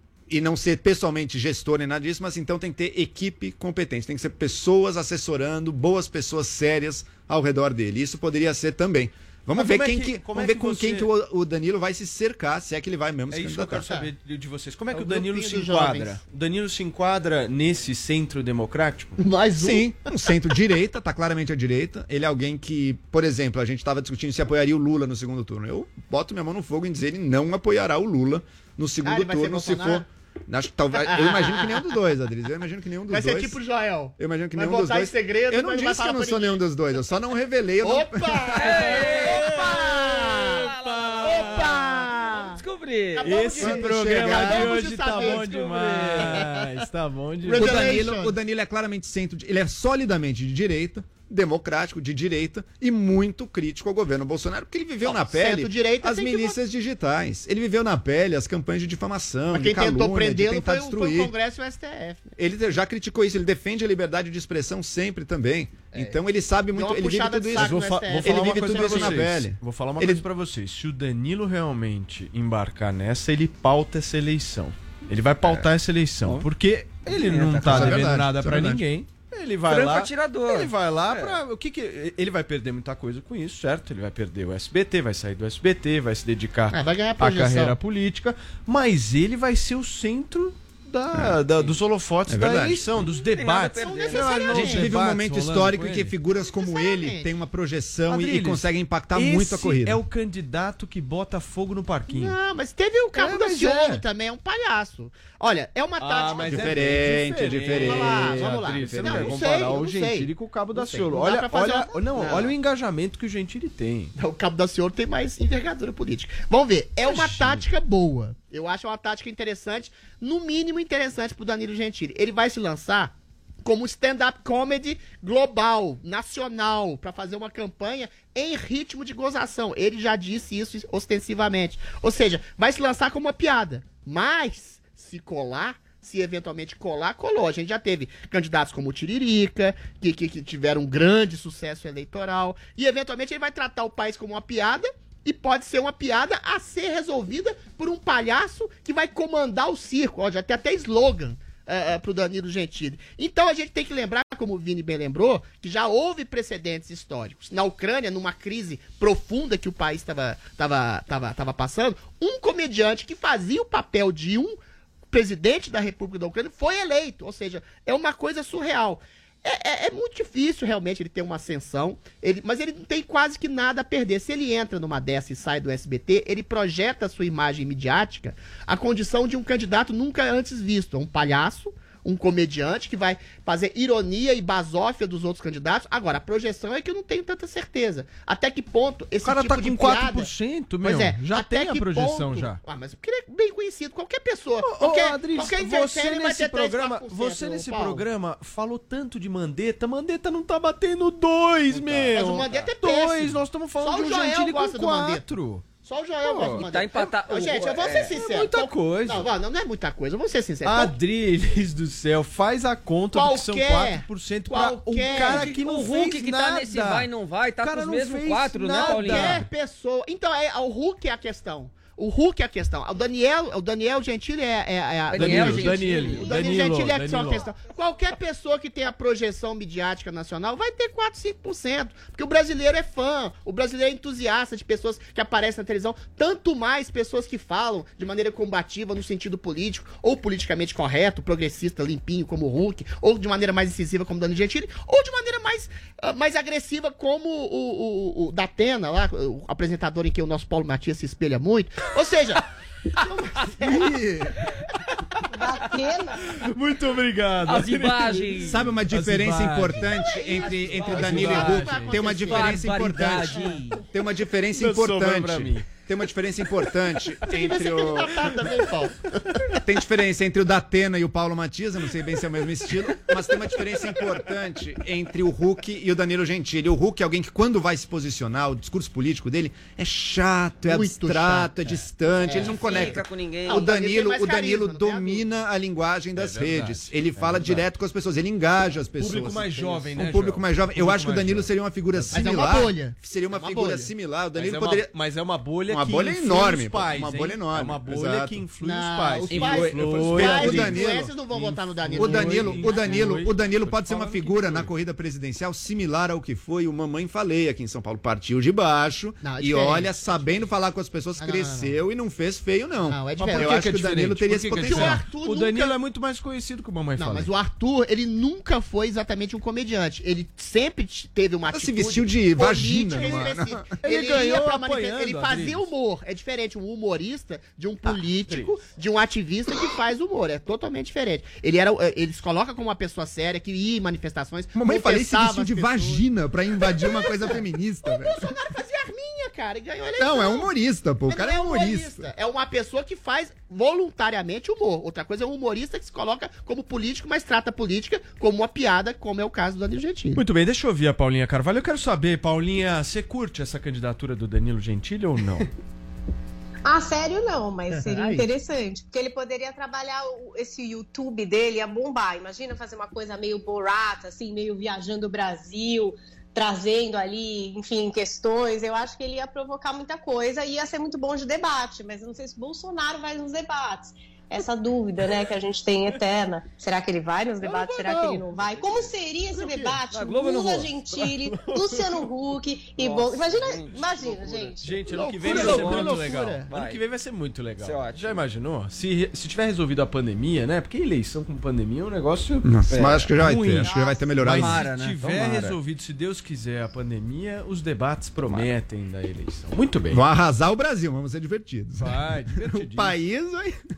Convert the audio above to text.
e não ser pessoalmente gestor nem nada disso, mas então tem que ter equipe competente, tem que ser pessoas assessorando, boas pessoas sérias ao redor dele. Isso poderia ser também. Vamos Mas ver é quem que- vamos é ver que com você- quem que o, o Danilo vai se cercar, se é que ele vai mesmo É se isso que eu quero saber de de vocês. Como é que É o o Danilo se enquadra? O Danilo se enquadra nesse centro democrático? Mais um. Sim, um centro-direita, tá claramente à direita. Ele é alguém que, por exemplo, a gente estava discutindo se apoiaria o Lula no segundo turno. Eu boto minha mão no fogo em dizer ele não apoiará o Lula no segundo Ah, turno se for. Acho que talvez, eu imagino que nenhum dos dois, Adriles. Eu imagino que nenhum dos Vai ser dois. tipo o Joel. Eu imagino que Vai nenhum dos dois. segredo, eu não disse que eu não sou nenhum dos dois, eu só não revelei. Eu não... Opa! Descobri. Esse Quando programa chegar- de hoje de tá bom demais. Tá bom O demais. Danilo, o Danilo é claramente centro, de- ele é solidamente de direita, democrático, de direita e muito crítico ao governo Bolsonaro, porque ele viveu na pele as tem que milícias digitais. Ele viveu na pele as campanhas de difamação, Mas de quem tentou calúnia, de prendê-lo foi, o- foi o. Congresso e o STF. né? Ele já criticou isso, ele defende a liberdade de expressão sempre também. Então ele sabe muito, É. ele vive tudo de isso. Vou, fa- vou falar Ele uma vive coisa tudo pra isso na vocês. pele. Vou falar uma Ele- coisa pra vocês. Se o Danilo realmente embarcar nessa, ele pauta essa eleição. Ele vai pautar essa eleição. Porque ele É, não tá tá é devendo verdade, nada é verdade. ninguém. Ele vai Franco lá. atirador. Ele vai lá É. pra. O que que. Ele vai perder muita coisa com isso, certo? Ele vai perder o SBT, vai sair do SBT, vai se dedicar Ah, vai ganhar à carreira política. Mas ele vai ser o centro. Da, da- dos holofotes É da eleição, dos debates. perder. Não necessariamente. A gente vive um momento histórico em que figuras como ele têm uma projeção e- e, Adriles, conseguem impactar muito a corrida. é o candidato que bota fogo no parquinho. Não, mas teve o Cabo É, da mas Ciolo é. também, é um palhaço. Olha, é uma Ah, tática. mas é Diferente, bem diferente. Vamos lá, vamos lá. Você não, Não, comparar sei, o. Gentili com o Cabo da Ciolo. dá Olha, olha, uma- não, Não. olha o engajamento que o Gentili tem. O Cabo da Ciolo tem mais envergadura política. Vamos ver, é uma tática boa. Eu acho uma tática interessante, no mínimo interessante pro Danilo Gentili. Ele vai se lançar como stand-up comedy global, nacional, pra fazer uma campanha em ritmo de gozação. Ele já disse isso ostensivamente. Ou seja, vai se lançar como uma piada. Mas, se colar, se eventualmente colar, colou. A gente já teve candidatos como o Tiririca, que, que, que tiveram um grande sucesso eleitoral, e eventualmente ele vai tratar o país como uma piada. E pode ser uma piada a ser resolvida por um palhaço que vai comandar o circo. Ó, já tem até slogan é, é, pro Danilo Gentili. Então a gente tem que lembrar, como o Vini bem lembrou, que já houve precedentes históricos. Na Ucrânia, numa crise profunda que o país estava tava, tava, tava passando, um comediante que fazia o papel de um presidente da República da Ucrânia foi eleito. Ou seja, é uma coisa surreal. É, é- é muito difícil realmente ele ter uma ascensão, ele, mas ele não tem quase que nada a perder. Se ele entra numa dessa e sai do SBT, ele projeta a sua imagem midiática a condição de um candidato nunca antes visto. É um palhaço, um comediante que vai fazer ironia e basófia dos outros candidatos. Agora, a projeção é que eu não tenho tanta certeza. Até que ponto esse O cara tipo tá de com piada... 4%, meu. Pois é, já tem a projeção ponto- já. Ah, mas porque ele é bem conhecido. Qualquer pessoa, Ô, qualquer, Adriles, qualquer você nesse ter 3, programa, 4%, você nesse Paulo. programa falou tanto de Mandetta, Mandetta não tá batendo dois, meu. Mas o Mandetta é Dois, péssimo. nós estamos falando Só de um Joel Gentili com gosta do Mandetta. quatro. Só o Joel gosta do e Mandetta. tá empatado- Eu- Gente, eu vou ser é, sincero. é muita Qual- coisa. Não, não, não é muita coisa. Eu vou ser sincero. Adriles do céu, faz a conta do que são Qualquer- 4% pra um qualquer- cara que não o Hulk fez que nada. tá nesse vai não vai, tá O cara com os não mesmos fez quatro, né, nada. Paulinho? Qualquer pessoa. Então, é, o Hulk é a questão. O Hulk é a questão. O Daniel, o Daniel Gentili é, é, é a. Daniel Gentili. O Danilo Danilo, Gentili é só a questão. Qualquer pessoa que tenha projeção midiática nacional vai ter 4, 5%. Porque o brasileiro é fã, o brasileiro é entusiasta de pessoas que aparecem na televisão. Tanto mais pessoas que falam de maneira combativa no sentido político, ou politicamente correto, progressista, limpinho, como o Hulk, ou de maneira mais incisiva, como o Danilo Gentili, ou de maneira mais, ah, mais agressiva, como o, o, o Datena, lá, o apresentador em que o nosso Paulo Matias se espelha muito. Ou seja. Muito obrigado. As imagens. Sabe uma diferença importante entre, entre Danilo e. Hulk? Tem uma diferença importante. Tem uma diferença pra importante. Tem uma diferença importante entre o. candidatado também, Paulo. Tem diferença entre o Datena e o Paulo Matias, não sei bem se é o mesmo estilo, mas tem uma diferença importante entre o Hulk e o Danilo Gentili. O Hulk é alguém que, quando vai se posicionar, o discurso político dele é chato, é Muito abstrato, chato, é, distante, ele não Fica conecta. com ninguém. Não, O Danilo o Danilo domina a linguagem das É redes. Ele é fala verdade. direto com as pessoas, ele engaja as pessoas. Público mais jovem, né? Um público mais jovem. Eu acho que o Danilo jovem. seria uma figura é uma similar. bolha. Seria uma, É uma figura bolha. similar. O Mas Danilo é, uma, poderia. mas é uma bolha uma que bolha enorme, pais, uma hein? bolha enorme, É uma bolha exato. que influi Não, os pais. os pais- influi- os pais o Danilo- não vão votar no Danilo. O Danilo, o Danilo, influi. o Danilo pode ser uma figura na corrida presidencial similar ao que foi o Mamãe Falei aqui em São Paulo. Partiu de baixo Não, é e olha, sabendo falar com as pessoas, Ah, não, não, cresceu e não fez feio, não. Não, é Mas diferente. Eu acho que, o Danilo diferente? teria esse é potencial. O Danilo é muito mais conhecido que o Mamãe Não, Falei. mas o Arthur, ele nunca foi exatamente um comediante. Ele sempre teve uma Ela se atitude vestiu de vagina, é? Ele ganhou ia pra apoiando ele fazia Adriles. Humor. É diferente um humorista de um político, de um ativista que faz humor. É totalmente diferente. Ele era, eh, ele se coloca como uma pessoa séria que ia em manifestações. Mamãe Falei se confessava vestiu de pessoas. vagina pra invadir uma coisa feminista, velho. Bolsonaro fazia arminha, cara, e ganhou eleição. Não, é humorista, pô. O cara não é humorista. É uma pessoa que faz voluntariamente humor. Outra coisa é um humorista que se coloca como político, mas trata a política como uma piada, como é o caso do Danilo Gentili. Muito bem, deixa eu ouvir a Paulinha Carvalho. Eu quero saber, Paulinha, você curte essa candidatura do Danilo Gentili ou não? Ah, sério não, mas seria interessante. Porque ele poderia trabalhar o- esse YouTube dele a bombar. Imagina fazer uma coisa meio borata, assim, meio viajando o Brasil, trazendo ali, enfim, questões. Eu acho que ele ia provocar muita coisa e ia ser muito bom de debate. Mas eu não sei se Bolsonaro vai nos debates. Essa dúvida, né, que a gente tem eterna. Será que ele vai nos debates? Será que ele não vai? Como seria esse debate? Não Lula. Gentili, Luciano Huck e Nossa, Bol... Imagina, gente, imagina, gente. Gente, ano que Loucura, vem vai ser loucura, muito loucura. legal. Vai. Ano que vem vai ser muito legal. Ótimo. Já imaginou? Se, se tiver resolvido a pandemia, né? Porque eleição com pandemia é um negócio. Nossa, é, mas acho que já vai ruim. ter. Acho que já vai ter melhorado. Mas Tomara, se né? tiver Tomara. resolvido, se Deus quiser, a pandemia, os debates prometem da eleição. Muito bem. Vão arrasar o Brasil, vamos ser divertidos. Vai, O divertidíssimo. país vai.